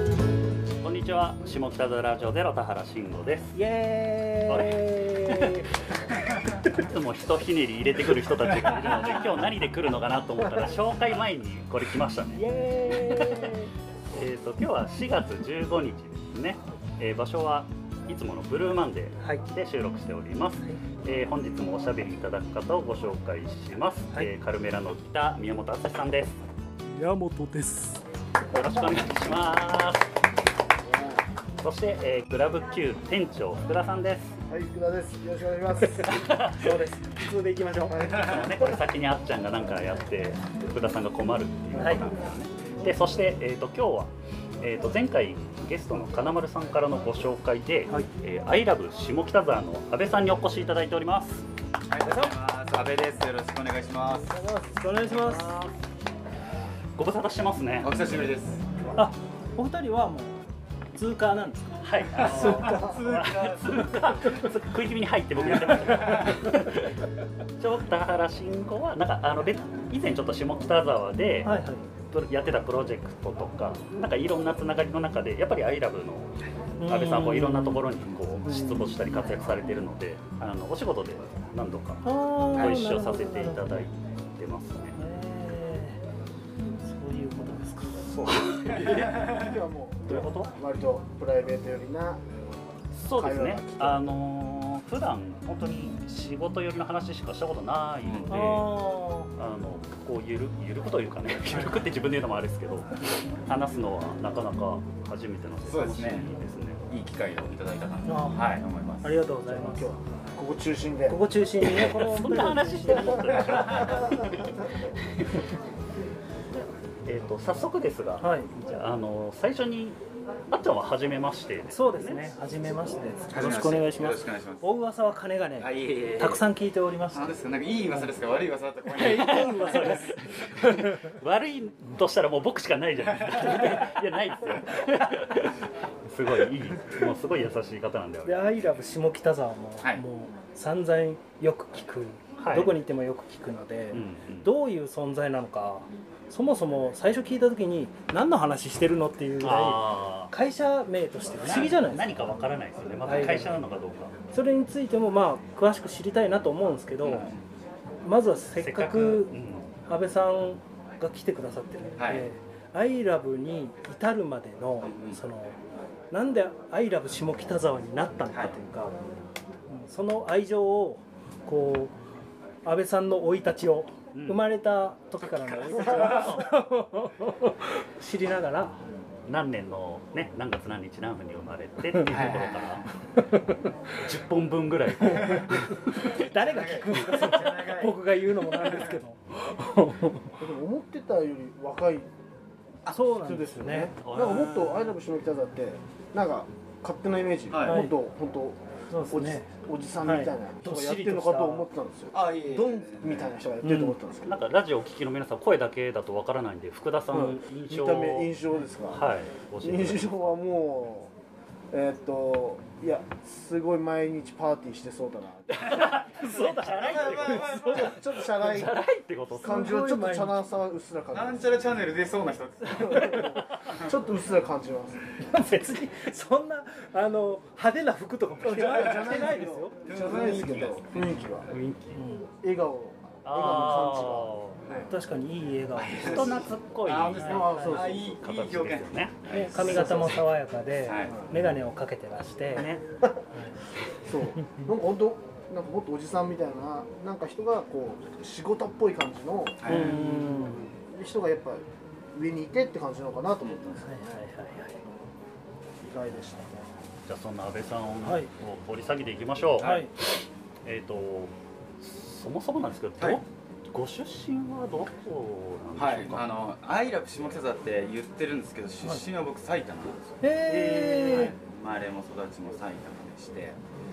こんにちは下北沢ラジオゼロ田原慎吾ですイ エいつもひとひねり入れてくる人たちがいるので今日何で来るのかなと思った ら紹介前にこれ来ましたーイイねエえっ、と今日は4月15日ですね、えー場所はいつものブルーマンデーイはいーで収録しております、えー本日もおしゃべりいただく方をご紹介します、はいえーカルメラのギター宮本朝さんです宮本ですよろしくお願いしますそして、えー、クラブ Q 店長福田さんですはい、福田です。よろしくお願いし ます。そうです普通でいきましょうね、これ先にあっちゃんが何かやって福田さんが困るっていうことなんですよね、でそして、えー、と今日は、えー、と前回ゲストの金丸さんからのご紹介で「はいえーアイラブ下北沢」の阿部さんにお越しいただいておりますはい、どうも阿部です。よろしくお願いします。お願いしますご無沙汰してますねお久しぶりです。あ、お二人はもう通過なんですかはいあの通過通過食い気味に入って僕やってましたちょっと田原慎吾はなんかあの別以前ちょっと下北沢で、はいはいやってたプロジェクトとかなんかいろんなつながりの中でやっぱり「アイラブの阿部さんもいろんなところにこう出没したり活躍されてるのであのお仕事で何度かあーご一緒させていなたるほどだいてますね。えーそういうことですか今日はもどういうことう割とプライベートよりな、そうです会ね話が来てあの普段本当に仕事寄りの話しかしたことないのあで。あのこうゆるゆるくというかねゆるくって自分で言うのもあれですけど話すのはなかなか初めてなのでそう楽でしすみねですね。いい機会をいただいたかなーと、あはい、思いまーす。ありがとうござい今ます 日はここ中心で。ここ中心にねこのそんな話してなかったでしょ えっと早速ですが、はいじゃああの最初にあっちゃんは初めましてですねそうですね初めましてよろはじめましてくお願いしまよろしすくお願いします大噂は金がねあいえいえいえたくさん聞いておりましあてれですか、なんかいい噂ですか、悪い噂だったら怖いな。噂です悪いとしたらもう僕しかないじゃないです かいやな いですよすごいいいもうすごい優しい方なんだよで「アイラブ下北沢も」はいもう散々よく聞く、はいどこにいてもよく聞くので、うんうんどういう存在なのかそもそも最初聞いた時に何の話してるのっていうぐらいあー会社名として不思議じゃないですか何かわからないですよねまだ会社なのかどうか、それについてもまあ詳しく知りたいなと思うんですけど、まずはせっかくうん安倍さんが来てくださってるので、はいアイラブに至るまでのうんうんそのなんでアイラブ下北沢になったのかというか、その愛情をこう安倍さんの生い立ちを、うん生まれた時からの生い立ちを知りながら何年のね何月何日何分に生まれてっていうところから10本分ぐらいこう誰が聞くんですか僕が言うのもなんですけどでも思ってたより若いそうなん人でですすよよねね。なんかもっとアイラブ下北沢ってなんか勝手なイメージ、はいもっと本そうです当おじ、ねおじさんみたいな人がやってるのかと思ってたんですよ。あ、いえいえドンみたいな人がやってると思ってたんですけどなん、かラジオを聞きの皆さん声だけだとわからないんで福田さん、うん印見象た目印象ですか。はい教えてくだ印さい象はもうえーっといやすごい毎日パーティーしてそうだな。そうだチャラいってこちょっとシャラといチャラいってこと感じをちょっとチャラさはうっすら感じますなんちゃらチャンネル出そうな人です。ちょっと薄ら感じま す。別にそんなあの派手な服とかも着てない着てないですよ。じゃないですけど、雰囲気は。雰囲気笑顔、笑顔の感じが。確かにいい笑あー大人懐っこいあ、本当です形か。あそうそうあ、いい、いいです表現よ。ね顔で、ね、髪型も爽やかではい眼鏡をかけてらして、ねそう。なんか本当、なんかもっとおじさんみたいな、なんか人がこう、仕事っぽい感じのうはいーんはい人がやっぱ上にいてって感じなのかなと思ったんですは意外でしたね。じゃあそんな安倍さんをはい掘り下げていきましょいう、はいはいえっ、とそもそもなんですけど、どはいご出身はどこはなんでいしょう、か、あの、アイラブ下北沢って言ってるんですけど、出身は僕埼玉なんですよ。はいえ生まれも育ちも埼玉でしてで